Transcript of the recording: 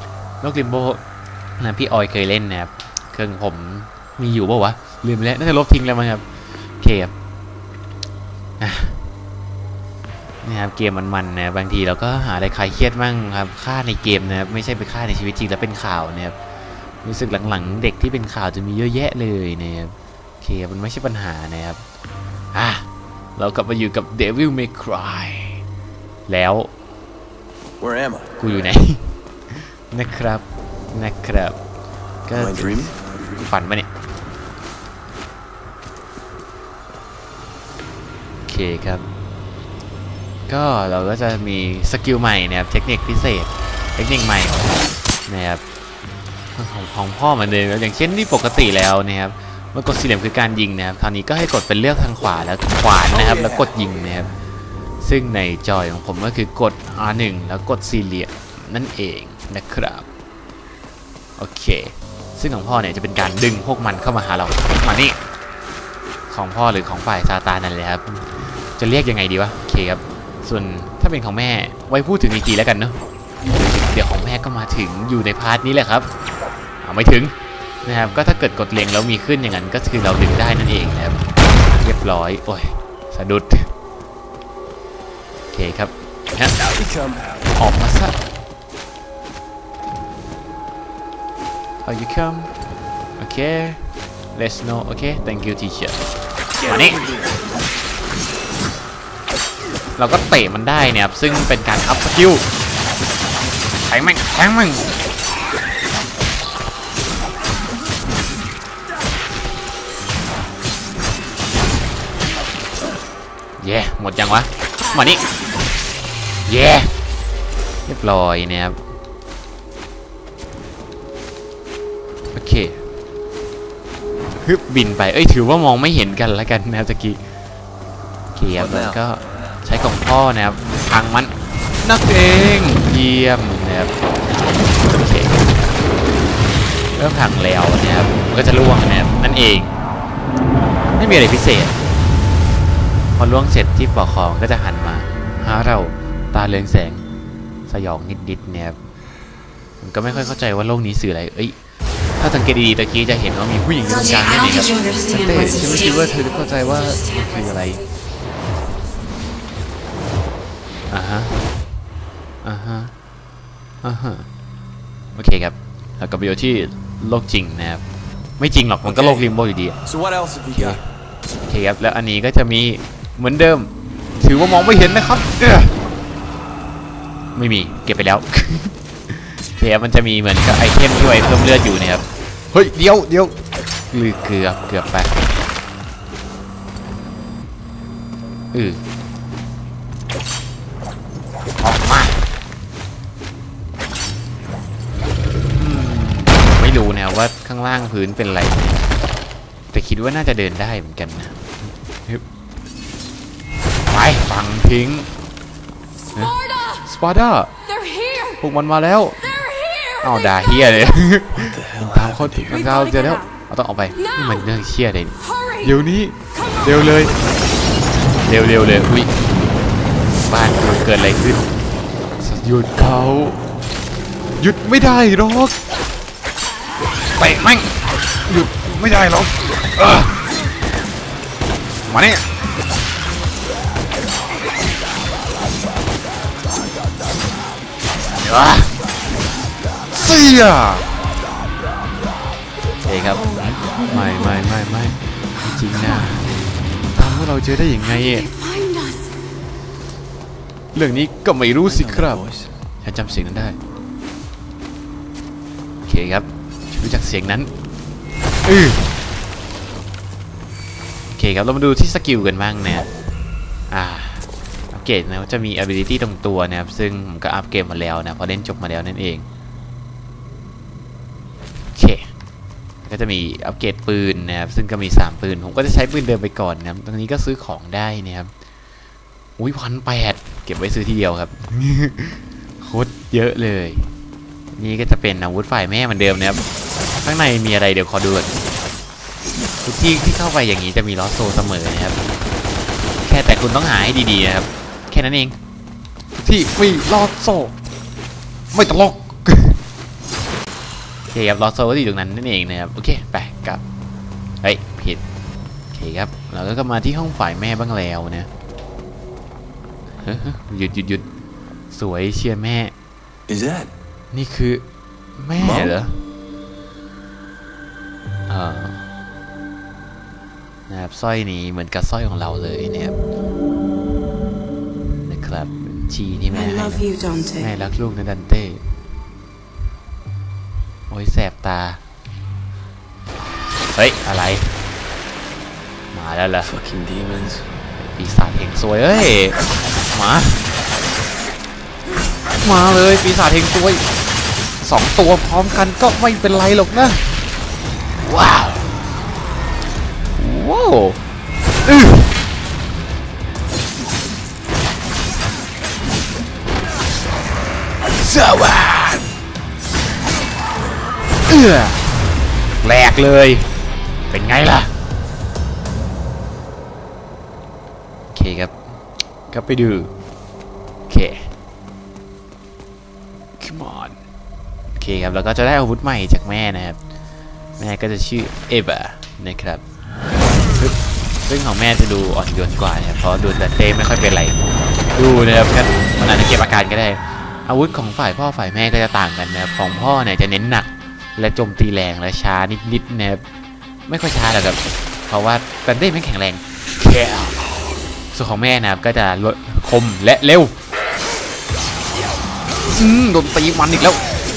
โลกลิมโบนะพี่ออยเคยเล่นนะครับ เครื่องผมมีอยู่ป่าวะ ลืมแล้ว น่าจะลบทิ้งแล้วมั้งครับ โอเคครับนะครับเกมมันๆนะบางทีเราก็หาอะไรคลายเครียดมั่งครับฆ่าในเกมนะครับไม่ใช่ไปฆ่าในชีวิตจริงแล้วเป็นข่าวนะครับรู้สึกหลังๆ เด็กที่เป็นข่าวจะมีเยอะแยะเลยนะครับโอเคมันไม่ใช่ปัญหานะครับอะ เรากลับมาอยู่กับ Devil May Cry แล้ว Where am I กูอยู่ไหน นะครับนะครับก็ Dream ฝันมาเนี่ยโอเคครับ ก็เราก็จะมีสกิลใหม่นะครับเทคนิคพิเศษ เทคนิคใหม่นะครับของพ่อเหมือนเดิมอย่างเช่นที่ปกติแล้วนะครับ เมื่อกดสี่เหลี่ยมคือการยิงนะครับคราวนี้ก็ให้กดเป็นเลือกทางขวาแล้วขวานนะครับ แล้วกดยิงนะครับซึ่งในจอยของผมก็คือกด R1 แล้วกดสี่เหลี่ยมนั่นเองนะครับโอเค ซึ่งของพ่อเนี่ยจะเป็นการดึงพวกมันเข้ามาหาเรามานี่ของพ่อหรือของฝ่ายซาตานนั่นแหละครับจะเรียกยังไงดีวะโอเคครับส่วนถ้าเป็นของแม่ไว้พูดถึงอีกทีแล้วกันเนาะเดี๋ยวของแม่ก็มาถึงอยู่ในพาร์ทนี้แหละครับเอาไม่ถึง นะครับ ก็ถ้าเกิดกดเล็งแล้วมีขึ้นอย่างนั้นก็คือเราดึงได้นั่นเองนะครับ เรียบร้อย โอ้ย สะดุด โอเคครับฮะออกมาซะ How you come Okay Let's know Okay Thank you teacher มานี่เราก็เตะมันได้เนี่ยครับ ซึ่งเป็นการอัพสกิลแทงแม่งแทงแม่ง เย่หมดยังวะมานี่เย่เรียบร้อยนะครับโอเคฮึบบินไปเอ้ยถือว่ามองไม่เห็นกันแล้วกันนะตะกี้โอเคครับแล้วก็ใช้ของพ่อนะครับพังมันนักเองเยี่ยมนะครับโอเคเริ่มพังแล้วนะครับก็จะล่วงนะครับนั่นเอง ไม่มีอะไรพิเศษ อล่วงเสร็จที่ปอกของก็จะหันมาหาเราตาเรืองแสงสยองนิดๆเนี่ยครับผมก็ไม่ค่อยเข้าใจว่าโลกนี้สื่ออะไร เอ้ย ถ้าสังเกตดีๆตะกี้จะเห็นว่ามีผู้หญิงอยู่ตรงกลางนั่นเองครับฉันเต้ฉันไม่คิดว่าเธอจะเข้าใจว่ามันคืออะไร อ่าฮะ อ่าฮะ อ่าฮะ โอเคครับ แล้วก็ไปอยู่ที่โลกจริงนะครับ ไม่จริงหรอก มันก็โลกลิมโบอยู่ดีอะ So what else have you got? โอเคครับ แล้วอันนี้ก็จะมี เหมือนเดิม ถือว่ามองไม่เห็นนะครับเอ้อไม่มีเก็บไปแล้วโอเคครับมันจะมีเหมือนกับไอเทมที่ไว้เพิ่มเลือดอยู่นะครับ เฮ้ยเดี๋ยวเดี๋ยวลือเกือบเกือบไปเออออกมาอืมไม่รู้นะว่าข้างล่างพื้นเป็นอะไร แต่คิดว่าน่าจะเดินได้เหมือนกันนะ ไปฟังทิ้ง Sparta! สปาร์ดา They're here! พวกมันมาแล้ว They're here! อ้าวด่าเฮียเลย What the hell ตามคน happened มัน here? เราเจอแล้วเราต้องออกไปนี่มันเรื่องเชี่ยเลย Hurry! เดี๋ยวนี้ Come on! เร็วเลยเร็วเร็วเลยอุ้ยบ้านกูเกิดอะไรขึ้นหยุดเขาหยุดไม่ได้หรอกไปแม่งหยุดไม่ได้หรอกเออมาเนี่ย เดี๋ยวอะเสียเอ้ครับไม่ไม่ไม่ไม่ไม่จริงนะตามพวกเราเจอได้ยังไงอะ Find us! เรื่องนี้ก็ไม่รู้สิ I know ค that รับ voice. ฉันจำเสียงนั้นได้ โอเคครับ ฉันรู้จักเสียงนั้นอือโอเคครับ เรามาดูที่สกิลกันบ้างเนี่ย อ่าอัป เกรดนะว่าจะมี ability ตรงตัวนะครับ ซึ่งผมก็อัปเกรดมาแล้วนะพอเล่นจบมาแล้วนั่นเองโอเคก็จะมีอัปเกรดปืนนะครับซึ่งก็มี 3 ปืน ผมก็จะใช้ปืนเดิมไปก่อนนะครับตรงนี้ก็ซื้อของได้นะครับอุ้ยพันแปดเก็บไว้ซื้อทีเดียวครับโคตรเยอะเลย นี่ก็จะเป็นอาวุธฝ่ายแม่เหมือนเดิมนะครับข้างในมีอะไรเดี๋ยวขอดูก่อนทุกที่ที่เข้าไปอย่างนี้จะมีล้อโซเสมอนะครับ แค่แต่คุณต้องหาให้ดีๆนะครับ ค่นั้นเองทุกที่มีลอสโซไม่ตลกโอเคครับลอสโซก็อยู่ตรงนั้นนั่นเองนะครับโอเคไปกลับเฮ้ยผิดโอเคครับเราก็มาที่ห้องฝ่ายแม่บ้างแล้วนะเฮ้ยหยุดหยุดหยุดสวยเชียร์แม่ Is that นี่คือแม่ Mom? เหรอเออนะครับสร้อยนี้เหมือนกับสร้อยของเราเลยนะครับนะ ครับเป็นชีที่แม่ I ให้ love นะ you, Dante. แม่รักลูกนะดันเต้ โอ้ยแสบตา เฮ้ย อะไร มาแล้วเหรอ fucking demons? ปีศาจเฮงซวยเอ้ย มา มาเลยปีศาจเฮงซวยสองตัวพร้อมกันก็ไม่เป็นไรหรอกนะ ว้าว ว้าว สวัสดเอื้อแหลกเลย เป็นไงล่ะ โอเคครับก็ไปดูโอเค come on โอเคครับ แล้วก็จะได้อาวุธใหม่จากแม่นะครับ แม่ก็จะชื่อเอเบานะครับปึ๊บซึ่งของแม่จะดูอ่อนโยนกว่านะครับเพราะดูแต่เต้ไม่ค่อยเป็นไร ดูนะครับก็มันอาจจะเก็บอาการก็ได้ อาวุธของฝ่ายพ่อฝ่ายแม่ก็จะต่างกันนะครับของพ่อเนี่ยจะเน้นหนัก และโจมตีแรงและช้านิดๆนะครับไม่ค่อยช้าหรอกครับเพราะว่าแต่เต้ไม่แข็งแรงแค่ส่วนของแม่นะครับก็จะลดคมและเร็วอืมโดนตีมันอีกแล้ว